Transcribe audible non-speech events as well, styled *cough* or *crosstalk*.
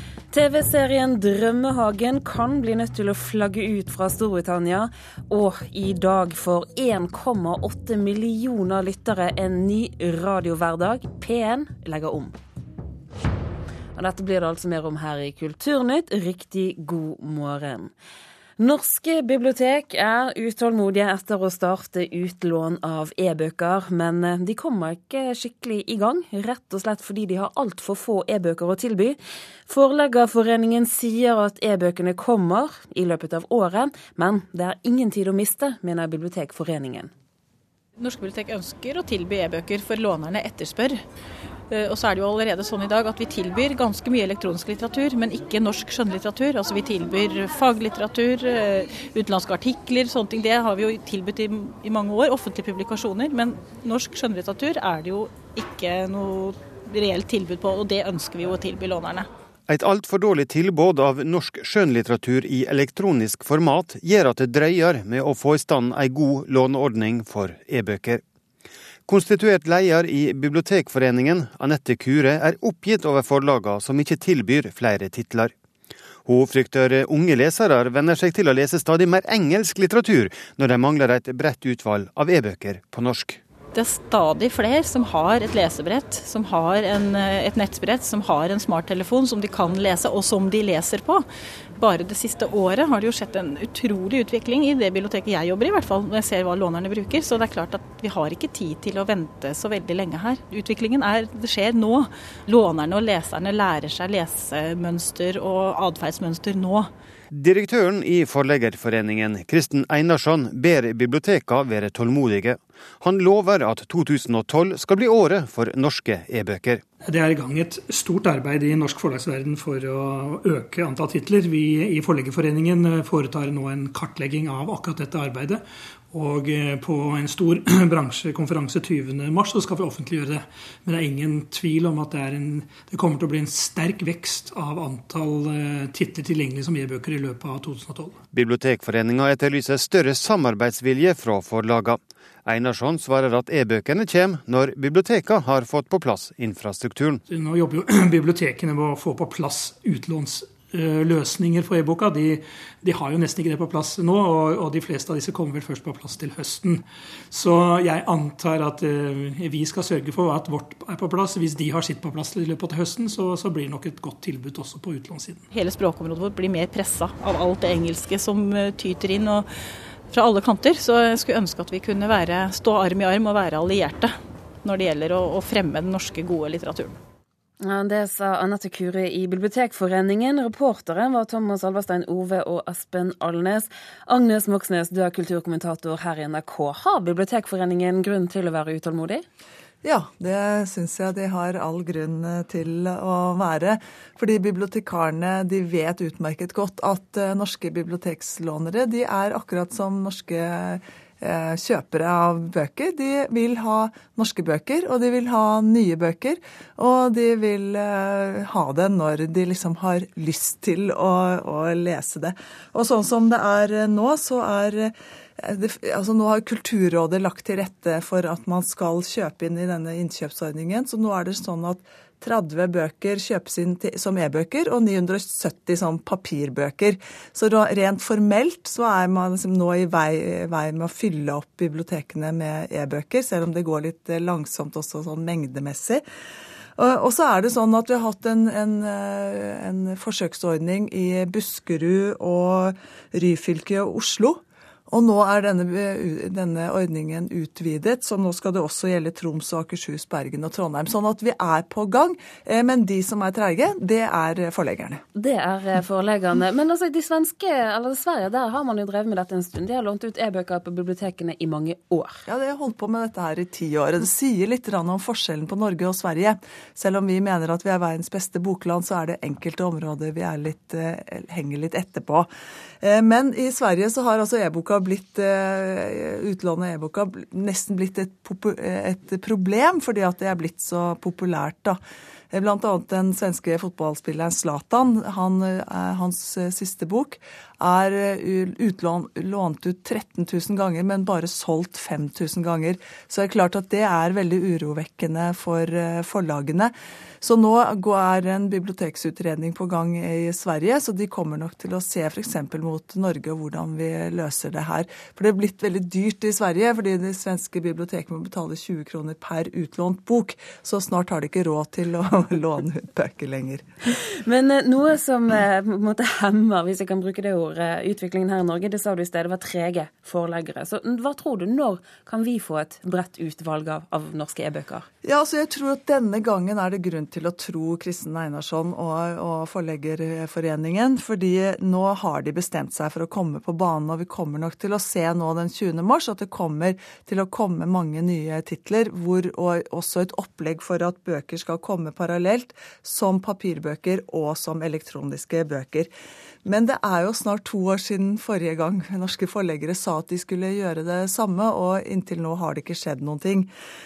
TV-serien 'Drømmehagen' kan bli nødt til å flagge ut fra Storbritannia. Og i dag får 1,8 millioner lyttere en ny radiohverdag. P1 legger om. Og dette blir det altså mer om her i Kulturnytt. Riktig god morgen. Norske bibliotek er utålmodige etter å starte utlån av e-bøker, men eh, de kommer ikke skikkelig i gang, rett og slett fordi de har altfor få e-bøker å tilby. Forleggerforeningen sier at e-bøkene kommer i løpet av året, men det er ingen tid å miste, mener Bibliotekforeningen. Norske bibliotek ønsker å tilby e-bøker, for lånerne etterspør. Eh, og så er det jo allerede sånn i dag at vi tilbyr ganske mye elektronisk litteratur, men ikke norsk skjønnlitteratur. Altså vi tilbyr faglitteratur, eh, utenlandske artikler, sånne ting. Det har vi jo tilbudt i, i mange år, offentlige publikasjoner. Men norsk skjønnlitteratur er det jo ikke noe reelt tilbud på, og det ønsker vi jo å tilby lånerne. Et altfor dårlig tilbud av norsk skjønnlitteratur i elektronisk format gjør at det drøyer med å få i stand ei god låneordning for e-bøker. Konstituert leder i Bibliotekforeningen, Anette Kure, er oppgitt over forlagene som ikke tilbyr flere titler. Hun frykter unge lesere venner seg til å lese stadig mer engelsk litteratur når de mangler et bredt utvalg av e-bøker på norsk. Det er stadig flere som har et lesebrett, som har en, et nettbrett, som har en smarttelefon som de kan lese, og som de leser på bare det siste året har det jo skjedd en utrolig utvikling i det biblioteket jeg jobber i, i hvert fall når jeg ser hva lånerne bruker. Så det er klart at vi har ikke tid til å vente så veldig lenge her. Utviklingen er, det skjer nå. Lånerne og leserne lærer seg lesemønster og atferdsmønster nå. Direktøren i Forleggerforeningen, Kristen Einarsson, ber bibliotekene være tålmodige. Han lover at 2012 skal bli året for norske e-bøker. Det er i gang et stort arbeid i norsk forlagsverden for å øke antall titler. Vi i Forleggerforeningen foretar nå en kartlegging av akkurat dette arbeidet. Og eh, på en stor *clears throat* bransjekonferanse 20.3 så skal vi offentliggjøre det. Men det er ingen tvil om at det, en, det, kommer til å bli en sterk vekst av antall eh, titler tilgjengelig som e-bøker i løpet av 2012. Bibliotekforeninga etterlyser større samarbeidsvilje fra forlagene. Einarsson svarer at e-bøkene kommer når bibliotekene har fått på plass infrastrukturen. Nå jobber jo *clears throat* bibliotekene med å få på plass utlåns Eh, for e-boka. De, de, har jo nesten ikke det på plass nå, og, og, de fleste av disse kommer vel først på plass til høsten. Så jeg antar at uh, vi skal sørge for at vårt er på plass. Hvis de har sitt på plass i løpet av høsten, så, så blir det nok et godt tilbud også på utlånssiden. Hele språkområdet vårt blir mer pressa av alt det engelske som eh, tyter inn. og fra alle kanter, så jeg skulle ønske at vi kunne være, stå arm i arm og være allierte når det gjelder å, å fremme den norske, gode litteraturen. Det sa Anette Kure i Bibliotekforeningen. Reportere var Thomas Alverstein Ove og Espen Alnes. Agnes Moxnes, du er kulturkommentator her i NRK. Har Bibliotekforeningen grunn til å være utålmodig? Ja, det syns jeg de har all grunn til å være. Fordi bibliotekarene de vet utmerket godt at eh, norske bibliotekslånere de er akkurat som norske Eh, kjøpere av bøker. De vil ha norske bøker, og de vil ha nye bøker. Og de vil eh, ha det når de liksom har lyst til å, å lese det. Og sånn som det er nå, så er eh, det, altså nå har Kulturrådet lagt til rette for at man skal kjøpe inn i denne innkjøpsordningen. Så nå er det sånn at 30 bøker kjøpes inn til, som e-bøker, og 970 som papirbøker. Så rent formelt så er man liksom nå i vei, vei, med å fylle opp bibliotekene med e-bøker, selv om det går litt eh, langsomt også sånn mengdemessig. Og så er det sånn at vi har hatt en, en, eh, en forsøksordning i Buskerud og Ryfylke og Oslo og nå er denne, denne, ordningen utvidet, så nå skal det også gjelde Troms, og Akershus, Bergen og Trondheim. Sånn at vi er på gang. Eh, men de som er treige, det er forleggerne. Det er eh, forleggerne. Men altså, de svenske, eller Sverige, der har man jo drevet med dette en stund. De har lånt ut e-bøker på bibliotekene i mange år. Ja, de har holdt på med dette her i ti år. Det sier litt om forskjellen på Norge og Sverige. Selv om vi mener at vi er verdens beste bokland, så er det enkelte områder vi litt, eh, henger litt etterpå. Men i Sverige så har altså e-boka blitt eh, utlånet av e-boka nesten blitt et, et, problem, fordi at det er blitt så populært. da. Bl.a. den svenske fotballspilleren Zlatan. Han, hans siste bok er utlånt ut 13 000 ganger, men bare solgt 5000 ganger. Så det er klart at det er veldig urovekkende for forlagene. Så nå er en biblioteksutredning på gang i Sverige, så de kommer nok til å se f.eks. mot Norge og hvordan vi løser det her. For det er blitt veldig dyrt i Sverige, fordi de svenske bibliotekene må betale 20 kroner per utlånt bok. Så snart har de ikke råd til å *laughs* låne ut bøker lenger. Men eh, noe som eh, på en måte hemmer, hvis jeg kan bruke det ordet, utviklingen her i Norge, det sa du i stedet var trege forleggere. Så hva tror du, når kan vi få et bredt utvalg av, av norske e-bøker? Ja, altså jeg tror at denne gangen er det grunn til å tro Kristen Einarsson og, og Forleggerforeningen. fordi nå har de bestemt seg for å komme på banen, og vi kommer nok til å se nå den 20. mars at det kommer til å komme mange nye titler, hvor, og også et opplegg for at bøker skal komme parallelt som papirbøker og som elektroniske bøker. Men det er jo snart to år siden forrige gang norske forleggere sa at de skulle gjøre det samme, og inntil nå har det ikke skjedd noen ting.